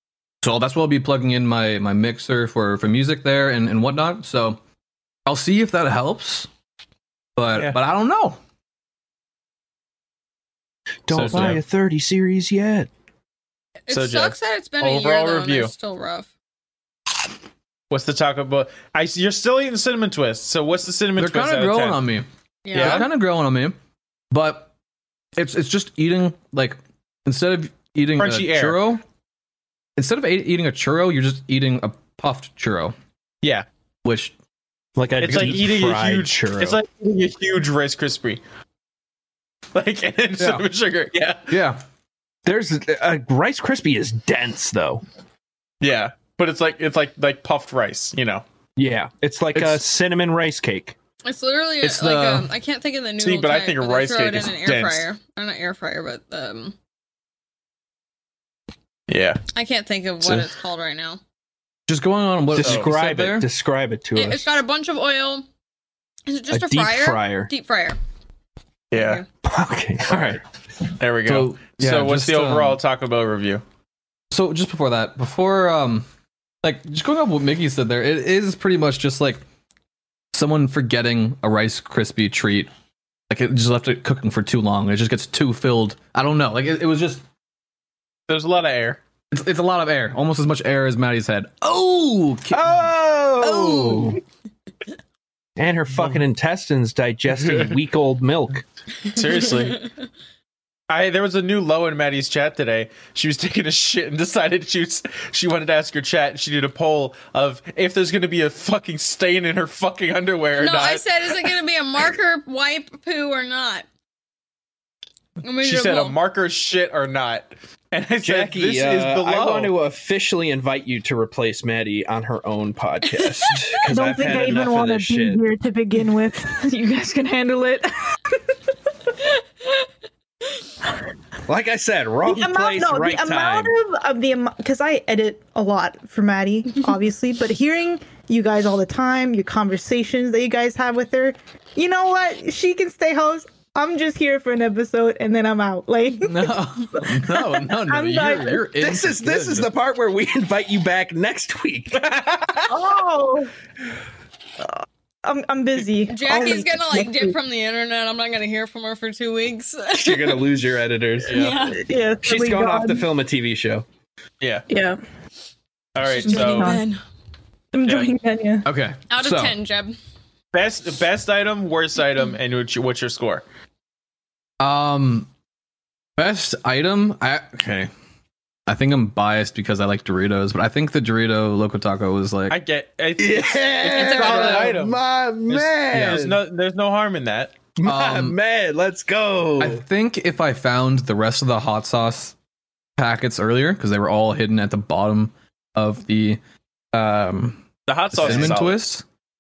So that's what I'll be plugging in my my mixer for for music there and and whatnot. So I'll see if that helps, but Yeah. but I don't know. Don't So- buy so- a 30 series yet. It So, sucks Jeff, that it's been a year overall though, and review. it's still rough. What's the taco? But I you're still eating cinnamon twists. So what's the cinnamon They're twist? kind of out of growing 10? on me. Yeah. They're kind of growing on me, but it's it's just eating like instead of eating Crunchy a air. churro, instead of e- eating a churro, you're just eating a puffed churro, Yeah, which Like I it's like eating a fried huge. churro. It's like eating a huge Rice crispy. Like and then cinnamon sugar. Yeah, yeah, there's uh, Rice Krispie is dense though. yeah. But it's like it's like like puffed rice. You know. Yeah, it's like a It's- cinnamon rice cake. It's literally It's like the- um, I can't think of the noodle See, but I type, think a they rice throw cake it in is an air dense. fryer. Or not air fryer, but um, Yeah. I can't think of So- what it's called right now. just going on what oh. what you said describe it. there. Describe it to It, us. has got a bunch of oil. Is it just a a, deep fryer? fryer. Deep fryer. Yeah. Okay, all right. There we go. So, what's just, the overall um, Taco Bell review? so just before that, before um, like just going off what Mickey said there, it is pretty much just like someone forgetting a Rice Krispie treat, like it just left it cooking for too long. It just gets too filled. I don't know. Like it, it was just There's a lot of air. it's, it's a lot of air, almost as much air as Maddie's head. Oh, ki- Oh. And her fucking intestines digesting week old milk. Seriously. I there was a new low in Maddie's chat today. She was taking a shit and decided she was, she wanted to ask her chat. and She did a poll of if there's going to be a fucking stain in her fucking underwear or no, not. I said, is it going to be a marker wipe poo or not? And we she did said a poll. marker shit or not. And I Jackie, said this is uh, the I low. want to officially invite you to replace Maddie on her own podcast because Don't I've think had I enough even of want to be this shit. here to begin with. you guys can handle it. Like I said, wrong the amount, place, no, right the time. amount of, of the amount because I edit a lot for Maddie, obviously, but hearing you guys all the time, your conversations that you guys have with her, you know what? She can stay host. I'm just here for an episode and then I'm out. Like, no, no, no, no. I'm You're, not- you're in this for is this good. is the part where we invite you back next week. oh, I'm I'm busy. Jackie's Always. going to like dip from the internet. I'm not going to hear from her for two weeks. You're gonna lose your editors. yeah. Yeah, She's really going off to gone. film a TV show. yeah. Yeah, All right. joining So us. I'm joining that. Yeah. okay. Out of so, 10, Jeb. best best item, worst item, and what's your, what's your score? Um, best item. I okay. I think I'm biased because I like Doritos, but I think the Dorito Loco Taco was like I get. I, it's, Yeah, it's a solid item. my man, There's no there's no harm in that. my Um, man. Let's go. I think if I found the rest of the hot sauce packets earlier, because they were all hidden at the bottom of the um The hot sauce is cinnamon solid. twist.